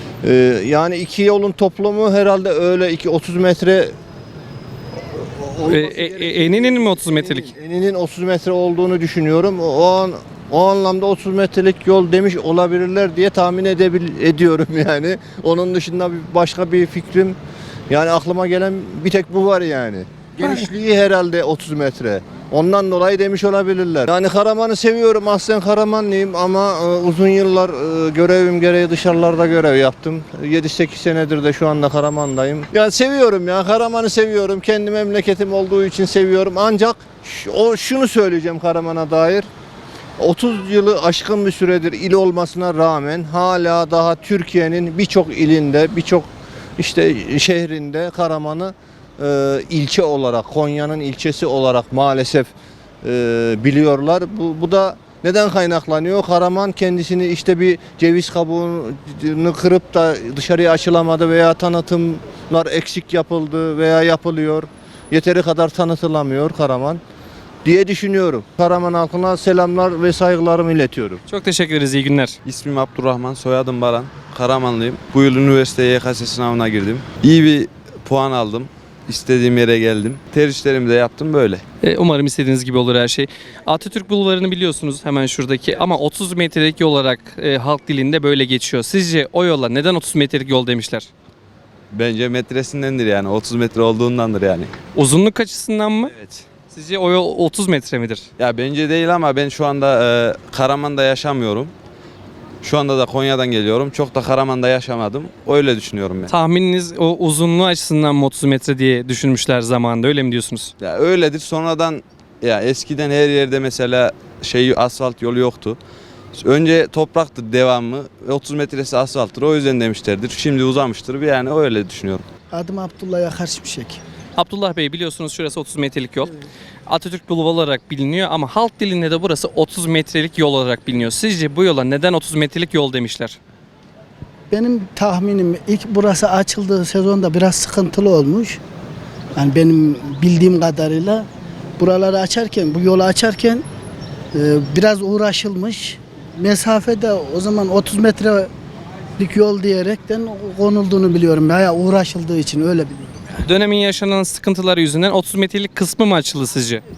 Ee, yani iki yolun toplamı herhalde öyle iki 30 metre E, e, e, eninin mi 30 metrelik? Eninin 30 metre olduğunu düşünüyorum. O an o anlamda 30 metrelik yol demiş olabilirler diye tahmin edebil ediyorum yani. Onun dışında bir başka bir fikrim yani aklıma gelen bir tek bu var yani. Genişliği herhalde 30 metre. Ondan dolayı demiş olabilirler. Yani Karaman'ı seviyorum. Aslen Karamanlıyım ama e, uzun yıllar e, görevim gereği dışarılarda görev yaptım. 7-8 senedir de şu anda Karaman'dayım. Yani seviyorum ya. Karaman'ı seviyorum. Kendi memleketim olduğu için seviyorum. Ancak o şunu söyleyeceğim Karaman'a dair. 30 yılı aşkın bir süredir il olmasına rağmen hala daha Türkiye'nin birçok ilinde, birçok işte şehrinde Karaman'ı e, ilçe olarak, Konya'nın ilçesi olarak maalesef e, biliyorlar. Bu, bu da neden kaynaklanıyor? Karaman kendisini işte bir ceviz kabuğunu kırıp da dışarıya açılamadı veya tanıtımlar eksik yapıldı veya yapılıyor. Yeteri kadar tanıtılamıyor Karaman diye düşünüyorum. Karaman halkına selamlar ve saygılarımı iletiyorum. Çok teşekkür ederiz, iyi günler. İsmim Abdurrahman, soyadım Baran. Karamanlıyım. Bu yıl üniversite YKS sınavına girdim. İyi bir puan aldım. İstediğim yere geldim. Tercihlerimi de yaptım böyle. E, umarım istediğiniz gibi olur her şey. Atatürk Bulvarı'nı biliyorsunuz hemen şuradaki ama 30 metrelik yol olarak e, halk dilinde böyle geçiyor. Sizce o yola neden 30 metrelik yol demişler? Bence metresindendir yani. 30 metre olduğundandır yani. Uzunluk açısından mı? Evet. Sizce o yol 30 metre midir? Ya bence değil ama ben şu anda e, Karaman'da yaşamıyorum. Şu anda da Konya'dan geliyorum. Çok da Karaman'da yaşamadım. Öyle düşünüyorum ben. Tahmininiz o uzunluğu açısından mı 30 metre diye düşünmüşler zamanında öyle mi diyorsunuz? Ya öyledir. Sonradan ya eskiden her yerde mesela şey asfalt yolu yoktu. Önce topraktı devamlı. 30 metresi asfalttır. O yüzden demişlerdir. Şimdi uzamıştır. Yani öyle düşünüyorum. Adım Abdullah Yakar Şimşek. Abdullah Bey biliyorsunuz şurası 30 metrelik yol. Atatürk Bulvarı olarak biliniyor ama halk dilinde de burası 30 metrelik yol olarak biliniyor. Sizce bu yola neden 30 metrelik yol demişler? Benim tahminim ilk burası açıldığı sezonda biraz sıkıntılı olmuş. Yani benim bildiğim kadarıyla buraları açarken, bu yolu açarken e, biraz uğraşılmış. Mesafede o zaman 30 metrelik yol diyerekten konulduğunu biliyorum. Bayağı uğraşıldığı için öyle biliyorum. Dönemin yaşanan sıkıntıları yüzünden 30 metrelik kısmı mı açıldı sizce?